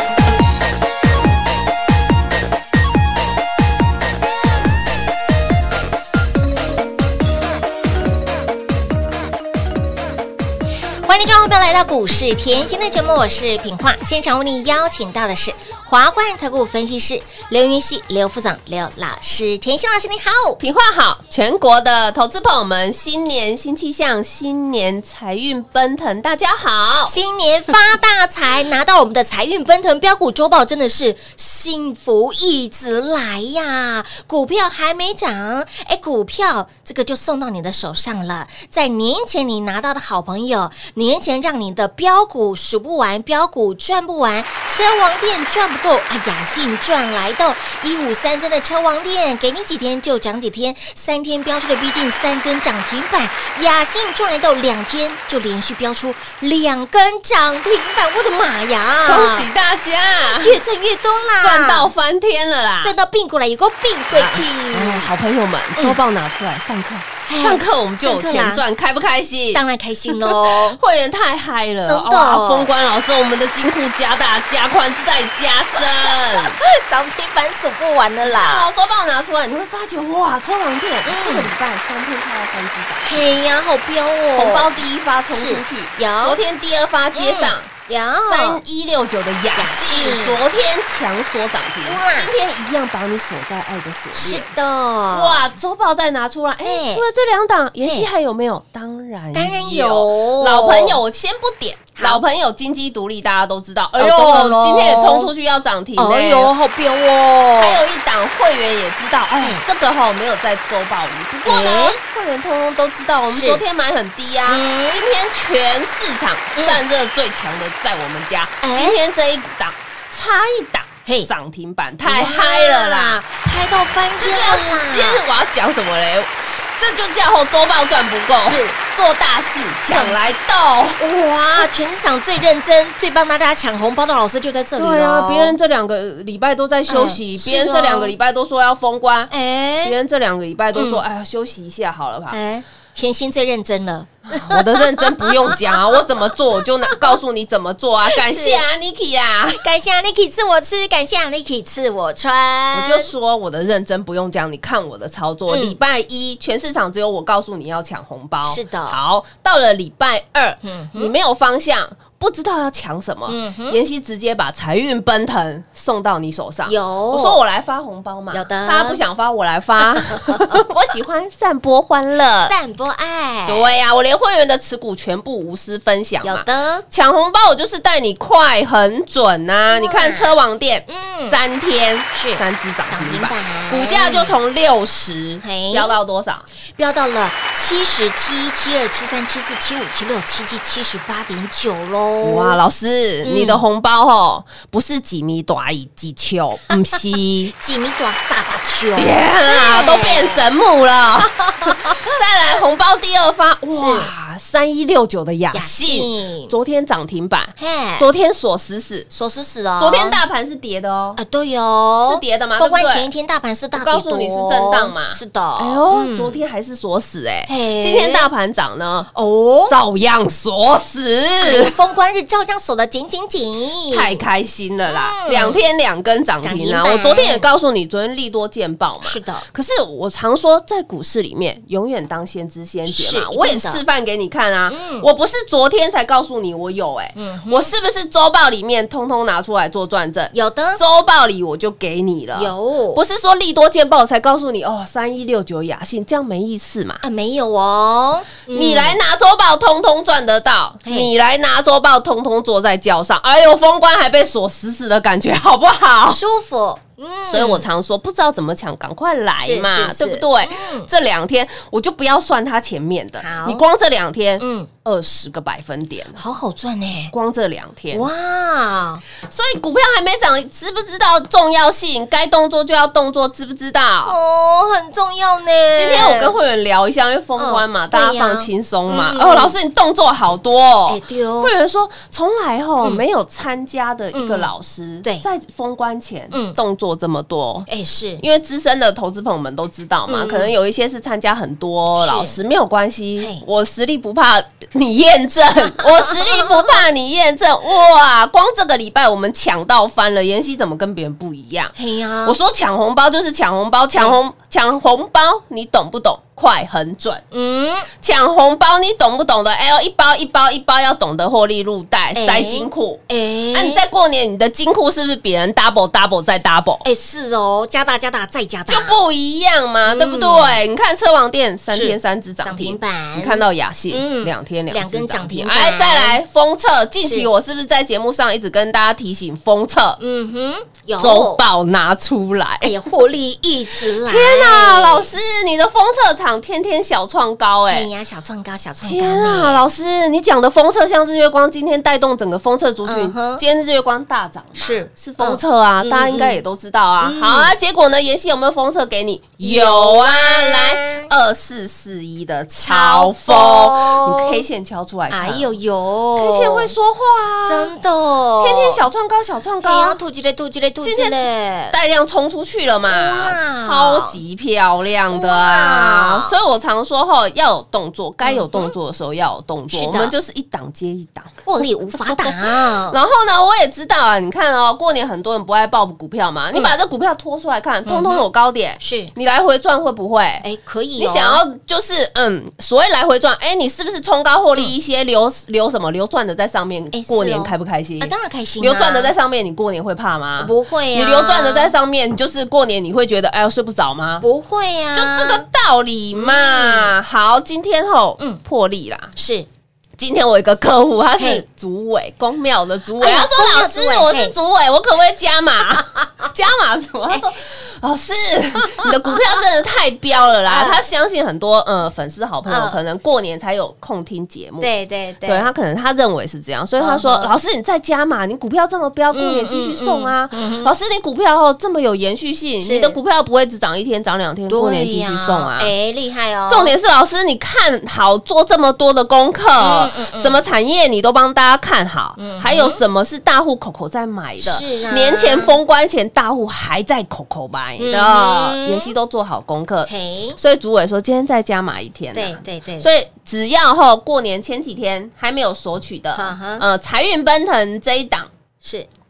来到股市甜心的节目，我是品画。现场为你邀请到的是华冠投顾分析师刘云熙、刘副总、刘老师。田心老师你好，品话好，全国的投资朋友们，新年新气象，新年财运奔腾，大家好。新年发大财，拿到我们的财运奔腾标股周报，真的是幸福一直来呀！股票还没涨，哎，股票这个就送到你的手上了。在年前你拿到的好朋友，年前让你的标股数不完，标股赚不完，车王店赚不够，哎呀，信赚来到一五三三的车王店，给你几天就涨几天，三天标出了逼近三根涨停板，雅信赚来到两天就连续标出两根涨停板，我的妈呀！恭喜大家，越赚越多啦，赚到翻天了啦！赚到并过来，有个并贵气。哦，好朋友们，周报拿出来上课，哎 上课我们就有钱赚，开不开心？当然开心喽！会员太嗨了，真的哇封关老师，我们的金库加大、加宽再加深。涨停板数不完了啦！老，周报拿出来，你会发觉哇，车王店这个礼拜三天开到三只涨。嘿呀，好彪哦！红包第一发冲出去，有昨天第二发接上。有三一六九的雅信，昨天强锁涨停哇，今天一样把你锁在爱的锁链。是。的，哇，哇，周报再拿出来，哎，哎除了这两档，妍希哎还有没有？当然当然有。老朋友我先不点，好老朋友金鸡独立，大家都知道。哎呦，咯今天也冲出去要涨停呢。哎呦，好彪哦！还有一档会员也知道，哎哎，这个哈没有在周报里，不过呢哎，会员通通都知道，我们昨天买很低啊，嗯今天全市场散热最强的在我们家，哎今天这一档差一档嘿涨停板，太嗨了啦！，嗨到翻天啦！今天我要讲什么嘞？这就叫后周报赚不够，是做大事抢来斗。哇，全市场最认真、最帮大家抢红包的老师就在这里对啊，了。别人这两个礼拜都在休息，哎别人这两个礼拜都说要封关，哎别哎人这两个礼拜都说嗯哎呀休息一下好了吧。哎，甜心最认真了。我的认真不用讲啊，我怎么做我就拿告诉你怎么做啊。感谢啊，Niki 啊，感谢 Niki 赐我吃，感谢 Niki 赐我穿。我就说我的认真不用讲，你看我的操作。嗯礼拜一全市场只有我告诉你要抢红包，是的好，到了礼拜二嗯，你没有方向。不知道要抢什么嗯，妍希直接把财运奔腾送到你手上。有。我说我来发红包嘛，有的。大家不想发我来发，我喜欢散播欢乐。散播爱，对呀、我连会员的持股全部无私分享。有的，抢红包我就是带你快很准呐、你看车王店，嗯。三天是。三只涨停板涨停板，股价就从六十嘿。飙到多少？飙到了七十七、七二、七三、七四、七五、七六、七七、七十八点九喽！哇，老师，嗯。你的红包哦，不是几米短一几球，不是。几米多萨萨球，天啊，都变神木了！再来红包第二发，哇，三一六九的雅雅信，信，昨天涨停板，嘿，昨天锁死死，锁死死哦！昨天大盘是跌的哦。啊，对哦，是跌的嘛封关对不对？前一天大盘是大跌我告诉你是震荡嘛。是的，哎呦，嗯。昨天还是锁死哎，嘿。今天大盘涨呢，哦，照样锁死，封关日照样锁的紧紧紧，太开心了啦！嗯两天两根涨停啊！涨停板我昨天也告诉你，昨天利多见报嘛。是的，可是我常说，在股市里面，永远当先知先觉是嘛。我也一定的示范给你看啊嗯！我不是昨天才告诉你我有哎嗯，我是不是周报里面通通拿出来做转正？有的周报里我就给你了。有不是说利多见报才告诉你哦，三一六九雅信这样没意思嘛？啊，没有哦，你来拿周报，通通赚得到；嘿你来拿周要，通通坐在脚上。哎呦，封关还被锁死死的感觉，好不好？舒服，嗯，所以我常说，不知道怎么抢，赶快来嘛，对不对？嗯。这两天我就不要算它前面的好，你光这两天，嗯，二十个百分点，好好赚呢，光这两天，哇，所以股票还没涨，知不知道重要性？该动作就要动作，知不知道？哦，很重要呢。今天我跟会员聊一下，因为封关嘛，大家放轻松嘛。嗯哦，老师你动作好多哦。哎。对哦会，员说，从来吼嗯。没有参加的一个嗯。老师，对。在封关前，嗯。动作这么多。哎是，因为资深的投资朋友们都知道嘛，嗯可能有一些是参加很多老师，没有关嘿系，我实力不怕你验证，我实力不怕你验证。哇，光这个礼拜我们抢到翻了，妍希怎么跟别人不一样？嘿呀，我说抢红包就是抢红包，抢红抢红包，你懂不懂？快很准。嗯，抢红包你懂不懂得？哎呦，一包一包一包要懂得获利入袋，哎塞金库。哎，那、你在过年，你的金库是不是别人 double double 再 double？哎是哦，加大加大再加大，就不一样嘛，对不对？你看车王店三天三只涨涨停停板。你看到雅信嗯。两天两只两根涨停。板。哎，再来封测，近期我是不是在节目上一直跟大家提醒封测？嗯哼，有。周报拿出来？哎呀，获利一直来，天哪，老师，你的封测厂天天小创高哎！哎呀，小创高，小创高天啊，老师，你讲的封测像日月光今天带动整个封测族群今天日月光大涨嘛，是是封测啊，嗯大家应该也都知道啊。嗯好啊，结果呢，妍希有没有封测给你？有啊，啊来二四四一的超超风，你 K 线敲出来，哎呦呦，K 线会说话啊，真的哦，天天小创高，小创高。吐起来，吐起来，吐起今天来，带量冲出去了嘛哇，超级漂亮的啊！哇所以我常说吼，要有动作，该有动作的时候要有动作，我们就是一档接一档。获利无法挡，然后呢，我也知道啊，你看哦，过年很多人不爱报股票嘛，你把这股票拖出来看，通通有高点，是，你来回赚会不会？哎，可以哦，你想要就是嗯，所谓来回赚，哎，你是不是冲高获利一些，留留什么留赚的在上面哎？过年开不开心啊，？当然开心啊，留赚的在上面，你过年会怕吗？不会啊，你留赚的在上面，你就是过年你会觉得哎呀睡不着吗？不会啊，就这个道理嘛。好，今天吼嗯嗯破例啦。是今天我有一个客户，他是主委，公庙的主委，他说老师我是主委，我可不可以加码？加码什么？他说老师，你的股票真的太飙了啦！嗯。他相信很多呃粉丝好朋友嗯。可能过年才有空听节目，对对对。对他可能他认为是这样，所以他说：“嗯哼老师，你再加嘛，你股票这么飙，过年继续送啊！老师，你股票哦这么有延续性，你的股票不会只涨一天、涨两天，过年继续送啊！”哎，厉害哦，重点是老师，你看好做这么多的功课，什么产业你都帮大家看好，还有什么是大户口口在买的？是啊。年前封关前大户还在口口买的，嗯妍希都做好功课，所以主委说今天再加码一天、啊，对对对，所以只要哈过年前几天还没有索取的呃，财运奔腾这一档是